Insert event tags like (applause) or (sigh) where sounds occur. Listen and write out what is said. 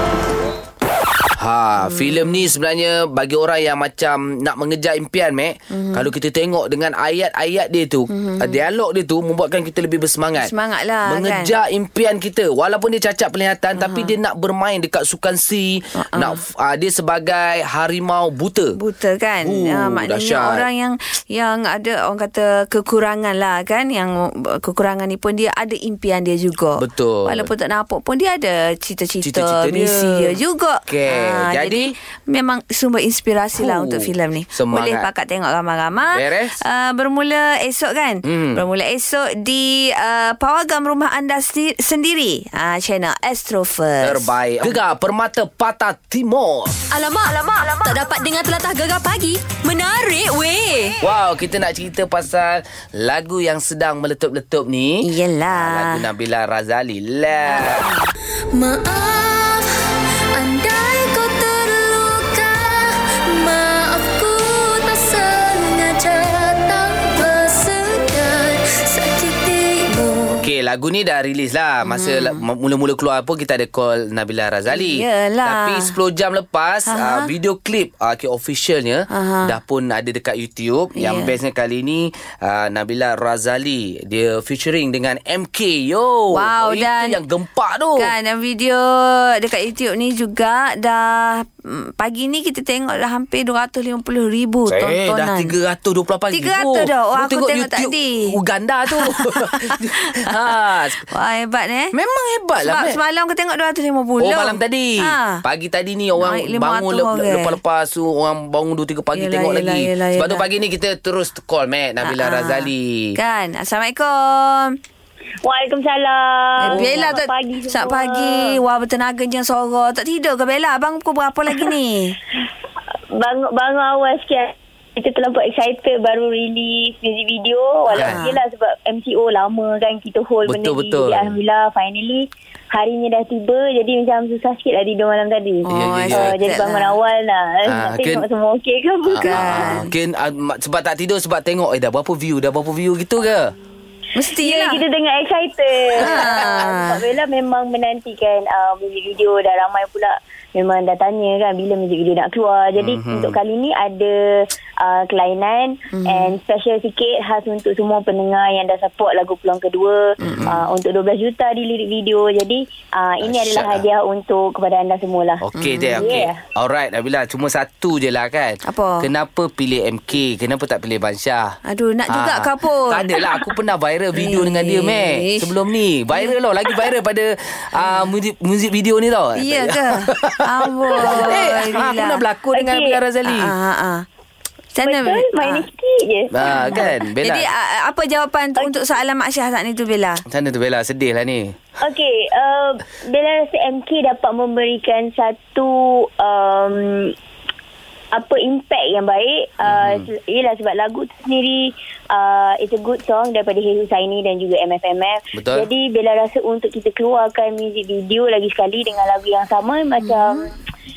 Ha, hmm. filem ni sebenarnya bagi orang yang macam nak mengejar impian, Mac. Mhm. Hmm. Kalau kita tengok dengan ayat-ayat dia tu, hmm. dialog dia tu membuatkan kita lebih bersemangat. Bersemangat lah, Mengejar kan? impian kita. Walaupun dia cacat penglihatan uh-huh. tapi dia nak bermain dekat sukan C, Uh-uh. uh-huh. nak uh, dia sebagai harimau buta. Buta kan Uh, Ah, Maknanya dahsyat. orang yang Yang ada orang kata Kekurangan lah kan Yang uh, kekurangan ni pun Dia ada impian dia juga Betul. Walaupun tak nampak pun Dia ada cita-cita, Cita-cita dia. Misi dia juga Okey, Ah, jadi- Memang sumber inspirasi lah Uh, Untuk filem ni semangat. Boleh pakat tengok ramai-ramai Beres. uh, Bermula esok kan Hmm. Bermula esok Di uh, Pawagam rumah anda sendi- sendiri uh, Channel Astro First Terbaik. Gegar Permata Patah Timur. Alamak, alamak, alamak. Tak dapat dengar telatah gegar pagi. Menarik weh. Wow, kita nak cerita pasal lagu yang sedang meletup-letup ni. Yelah Lagu Nabila Razali lah. Maaf Andai kau terluka Maafku tak sengaja Tak bersedar Sakitimu Okey, lagu ni dah release lah. Masa Hmm. la- m- mula-mula keluar pun kita ada call Nabila Razali. Yelah. Tapi 10 jam lepas, uh, video klip uh, okay, officialnya Aha. dah pun ada dekat YouTube. Yeah. Yang bestnya kali ni uh, Nabila Razali dia featuring dengan MK. Yo. Oh, Wow, itu dan- yang gempak tu. Kan dan video dekat YouTube ni juga dah mm, pagi ni kita tengok dah hampir 250 ribu Eh, dah tontonan. 328 300 dah. Oh, Lu aku tengok tadi. Uganda (laughs) tu. (laughs) ha, Wah hebat eh. memang hebat Sebab lah. Mat. semalam aku tengok 250. Oh malam tadi Ha. Pagi tadi ni Orang Naik lima bangun ratus lep- orang. Lepas-lepas tu Orang bangun 2-3 pagi Yelah, Tengok yelah, lagi yelah, Sebab tu yelah. pagi ni Kita terus call Matt Nabila Ha-ha. Razali Kan. Assalamualaikum. Eh, Waalaikumsalam. Oh, Bella tu Selamat pagi. Selamat semua. pagi. Wah bertenaganya suara. Tak tidur ke Bella? Abang pukul berapa lagi (laughs) ni? Bangun bangun awal sikit. Kita terlampau excited baru release music video. Ah. Walaupun yelah sebab MCO lama kan kita hold Betul, benda ni. betul. Jadi Alhamdulillah finally harinya dah tiba. Jadi macam susah sikit lah tidur malam tadi. Oh, Ya, ya, ya. Uh, jadi bangun awal lah. Ah, Nak tengok kan- semua okey ke kan. bukan. Ah, Mungkin ah, ma- Sebab tak tidur Sebab tengok Eh dah berapa view Dah berapa view gitu ke Mestilah. lah. Ya, kita tengah excited. Ha. Ah, Sebab Bella memang menantikan uh, music video dah ramai pula memang dah tanya kan bila music video nak keluar. Jadi mm-hmm. Mhm. untuk kali ni ada uh, kelainan mm-hmm. and special sikit khas untuk semua pendengar yang dah support lagu peluang kedua Mhm. mm-hmm. uh, untuk 12 juta di lirik video. Jadi uh, ini Dahsyat adalah lah. hadiah untuk kepada anda semualah. Hmm, Okey dia, okey. Yeah. Alright Nabila, cuma satu je lah kan. Apa? Kenapa pilih MK? Kenapa tak pilih Bansyah? Aduh, nak juga Eh. kau pun. Ah, Tak (laughs) adalah, aku pernah viral video dengan dia, Mac. Ish. Sebelum ni. Viral tau, lagi viral pada uh, muzik, muzik video ni tau. Ya ke? (laughs) (laughs) Amboi, Eh, Bila. aku nak berlakon dengan Okey. Nabila Razali. Ah, ah, ah. Macam mana? Betul? Main ni Ah. sikit je. Ah, kan, Bella. Jadi ah, ah, apa jawapan tu untuk soalan Mak Syah saat ni tu Bella? Macam mana tu Bella? Sedih lah ni. Okey, uh, Bella rasa MK dapat memberikan satu um, apa impact yang baik. Uh, Mhm. mm-hmm. Yelah sebab lagu tu sendiri uh, it's a good song daripada Hey Husaini dan juga MFMF. Betul. Jadi Bella rasa untuk kita keluarkan music video lagi sekali dengan lagu yang Mhm. sama macam